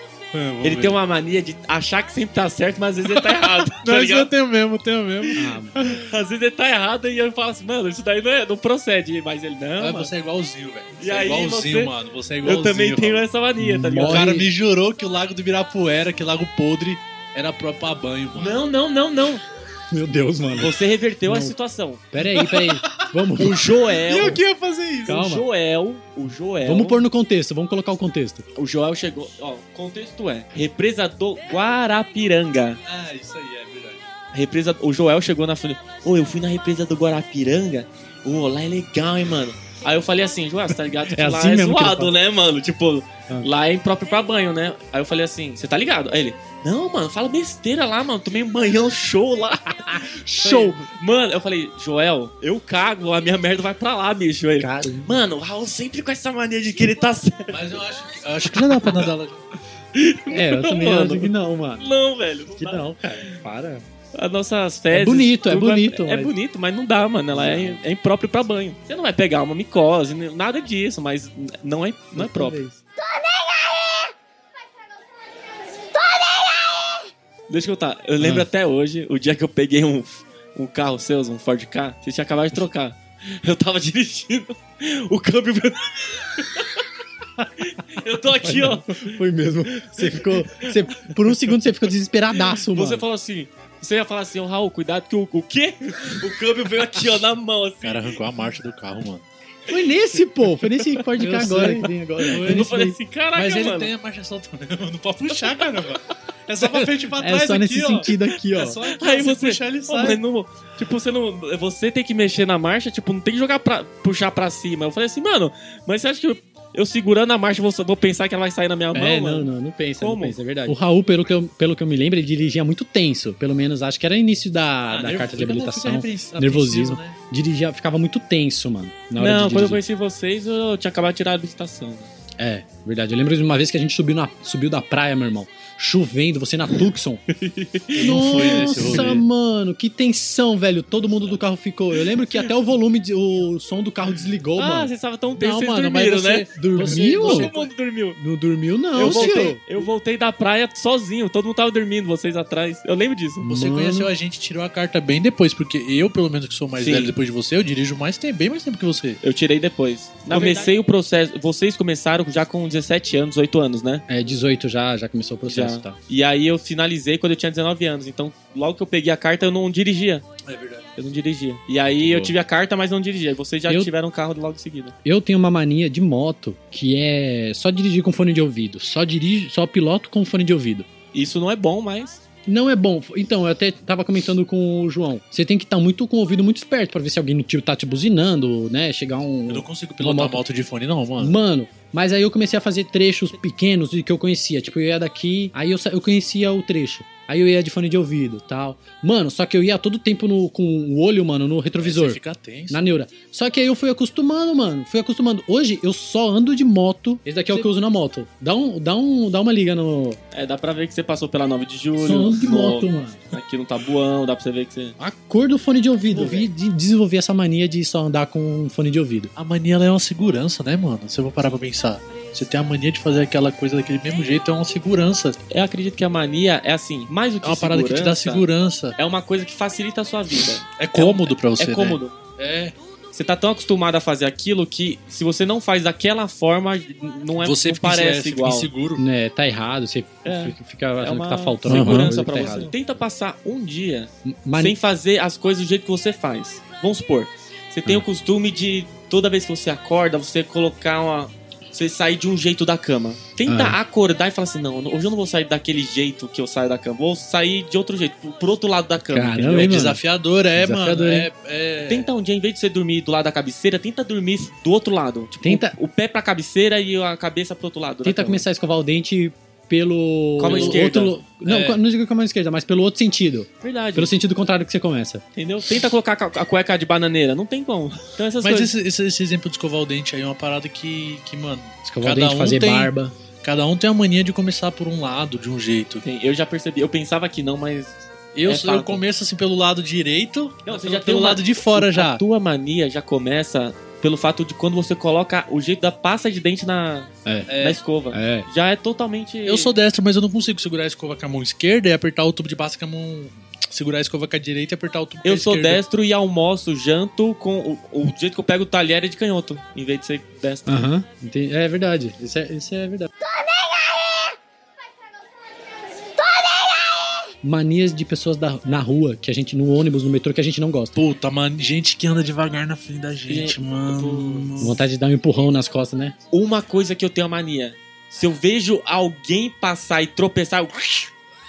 Ele tem uma mania de achar que sempre tá certo, mas às vezes ele tá errado. tá Não, eu tenho mesmo, eu tenho mesmo. Ah, mano. Às vezes ele tá errado e eu falo assim, mano, isso daí não, é, não procede. Mas ele, não, Mas mano. você é igualzinho, velho. E Você é igualzinho, você- mano. Você é igualzinho. Eu também tenho Raul. essa mania, tá ligado? O cara me jurou que o lago do Ibirapuera, que lago podre, era próprio pra banho, mano. Não, não, não, não. Meu Deus, mano. Você reverteu a Não. situação. Pera aí, pera aí. Vamos, O Joel. Eu que ia fazer isso? Calma. O Joel. O Joel. vamos pôr no contexto, vamos colocar o contexto. O Joel chegou. Ó, o contexto é: represa do Guarapiranga. Ah, isso aí, é verdade. Represa, o Joel chegou na frente. Ô, eu fui na represa do Guarapiranga. Ô, lá é legal, hein, mano. Aí eu falei assim, Joel, você tá ligado que É lá assim é zoado, né, mano? Tipo, Ah. lá é impróprio pra banho, né? Aí eu falei assim, você tá ligado? Aí ele, não, mano, fala besteira lá, mano. Tomei um banhão show lá. show! Mano, eu falei, Joel, eu cago, a minha merda vai pra lá, bicho. Aí, ele, Cara, Mano, o Raul sempre com essa mania de que ele tá certo. Mas eu acho, que- eu acho que já dá pra nadar lá. é, eu também Mano. acho que não, mano. Não, velho. Que não dá. não, cara. Para. As nossas fezes. É bonito, é bonito, É, mas- bonito, mas não dá, mano. Ela é, é impróprio pra banho. Você não vai pegar uma micose, nada disso, mas não é, não é próprio. Deixa eu contar. Eu lembro Ah. até hoje, o dia que eu peguei um, um carro seu, um Ford K, você tinha acabado de trocar. Eu tava dirigindo, o câmbio. eu tô aqui, ó. Foi mesmo. Você ficou. Você, por um segundo você ficou desesperadaço, mano. Você falou assim. Você ia falar assim, ô Raul, cuidado que o, o quê? O câmbio veio aqui, ó, na mão, assim. O cara arrancou a marcha do carro, mano. Foi nesse, pô. Foi nesse Ford K agora sei. que tem agora. Eu Foi não falei assim, caraca, Mas ele mano. tem a marcha solta mesmo. Não pode puxar, caramba. É só pra frente e pra É trás só nesse aqui, ó. sentido aqui, ó. É só aqui, Aí ó, você, puxar ele sai. mas não, tipo, você não, você tem que mexer na marcha, tipo, não tem que jogar pra, puxar pra cima. Eu falei assim, mano, mas você acha que eu, eu segurando a marcha vou, vou pensar que ela vai sair na minha mão, É, não, mano? não, não pensa, Como? não pensa, é verdade. O Raul, pelo que, eu, pelo que eu me lembro, ele dirigia muito tenso. Pelo menos, acho que era início da, Ah, da nervo- carta de habilitação. nervosismo. né? Dirigia, ficava muito tenso, mano. Na hora Não, de quando eu conheci vocês, eu tinha acabado de tirar a habilitação. É, verdade. Eu lembro de uma vez que a gente subiu, na, subiu da praia, meu irmão. Chovendo, você na Tucson. Nossa, mano, que tensão, velho. Todo mundo do carro ficou. Eu lembro que até o volume, de- o som do carro desligou, ah, mano. vocês estavam tão tensos, Não, mano, mas dormiram, você né? dormiu? Todo mundo dormiu. Não dormiu, não, eu, voltei, tio. eu voltei da praia sozinho, todo mundo tava dormindo, vocês atrás. Eu lembro disso. Você Mano. conheceu a gente e tirou a carta bem depois, porque eu, pelo menos que sou mais Sim. velho depois de você, eu dirijo mais tempo, bem mais tempo que você. Eu tirei depois. Na Comecei o processo. Vocês começaram já com 17 anos, 8 anos, né? É, 18 já, já começou o processo Já. e tal. E aí eu finalizei quando eu tinha 19 anos. Então, logo que eu peguei a carta, eu não dirigia. É verdade. Eu não dirigia. E aí eu Boa. tive a carta, mas não dirigia. E vocês já Eu- tiveram um carro logo em seguida. Eu tenho uma mania de moto que é só dirigir com fone de ouvido. Só dirijo, só piloto com fone de ouvido. Isso não é bom, mas. Não é bom. Então, eu até tava comentando com o João. Você tem que estar muito com o ouvido muito esperto pra ver se alguém tipo, tá te buzinando, né? Chegar um. Eu não consigo pilotar moto. moto de fone, não, mano. Mano, mas aí eu comecei a fazer trechos pequenos que eu conhecia. Tipo, eu ia daqui, aí eu, eu conhecia o trecho. Aí eu ia de fone de ouvido tal. Mano, só que eu ia todo tempo no, com o olho, mano, no retrovisor. Você fica tenso. Na neura. Só que aí eu fui acostumando, mano. Fui acostumando. Hoje eu só ando de moto. Esse daqui é o que eu uso na moto. Dá, um, dá, um, dá uma liga no. É, dá pra ver que você passou pela 9 de julho. Só ando de no- moto, mano. Aqui no Tabuão, dá pra você ver que você. A cor do fone de ouvido. Eu vi de desenvolver essa mania de só andar com um fone de ouvido. A mania ela é uma segurança, né, mano? Se eu vou parar pra pensar. Você tem a mania de fazer aquela coisa daquele mesmo jeito, é uma segurança. Eu acredito que a mania é assim, mais do que É uma parada que te dá segurança. É uma coisa que facilita a sua vida. É cômodo pra você, é né? cômodo. É. Você tá tão acostumado a fazer aquilo que se você não faz daquela forma, não é Você não fica, parece é, você fica igual. inseguro. Né, tá errado. Você É. fica, É achando uma que tá faltando segurança alguma pra coisa, você. tá errado. Tenta passar um dia Mas sem fazer as coisas do jeito que você faz. Vamos supor, você tem Ah. o costume de toda vez que você acorda, você colocar uma. Você sair de um jeito da cama. Tenta Ah. acordar e falar assim: não, hoje eu não vou sair daquele jeito que eu saio da cama. Vou sair de outro jeito, pro outro lado da cama. Caramba? É desafiador, é, Desafiador, mano. É, é... Tenta um dia, em vez de você dormir do lado da cabeceira, tenta dormir do outro lado. Tipo, Tenta- o pé pra cabeceira e a cabeça pro outro lado. da tenta cama. começar a escovar o dente pelo. Com a mão pelo esquerda. Outro... Não, É. não digo com a mão esquerda, mas pelo outro sentido. Verdade. Pelo sentido contrário que você começa. Entendeu? Tenta colocar a a cueca de bananeira. Não tem como. Então essas Mas coisas. esse, esse, esse exemplo de escovar o dente aí é uma parada que, que mano, Escovar o dente, um fazer tem- barba. cada um tem a mania de começar por um lado, de um jeito. Tem, eu já percebi. Eu pensava que não, mas. Eu, É eu começo assim pelo lado direito, Não, você pelo, já tem pelo uma- lado de fora A já. tua mania já começa pelo fato de quando você coloca o jeito da pasta de dente na, É. na escova. É. Já é totalmente. Eu sou destro, mas eu não consigo segurar a escova com a mão esquerda e apertar o tubo de pasta com a mão. Segurar a escova com a direita e apertar o tubo com a Eu sou esquerda. destro e almoço, janto com. O, o jeito que eu pego o talher é de canhoto, em vez de ser destro. Aham. Entendi. É verdade. Isso é, isso é verdade. Manias de pessoas da- na rua, que a gente, no ônibus, no metrô, que a gente não gosta. Puta, mano, gente que anda devagar na frente da gente, Gente, mano. Vontade de dar um empurrão nas costas, né? Uma coisa que eu tenho a mania. Se eu vejo alguém passar e tropeçar, eu.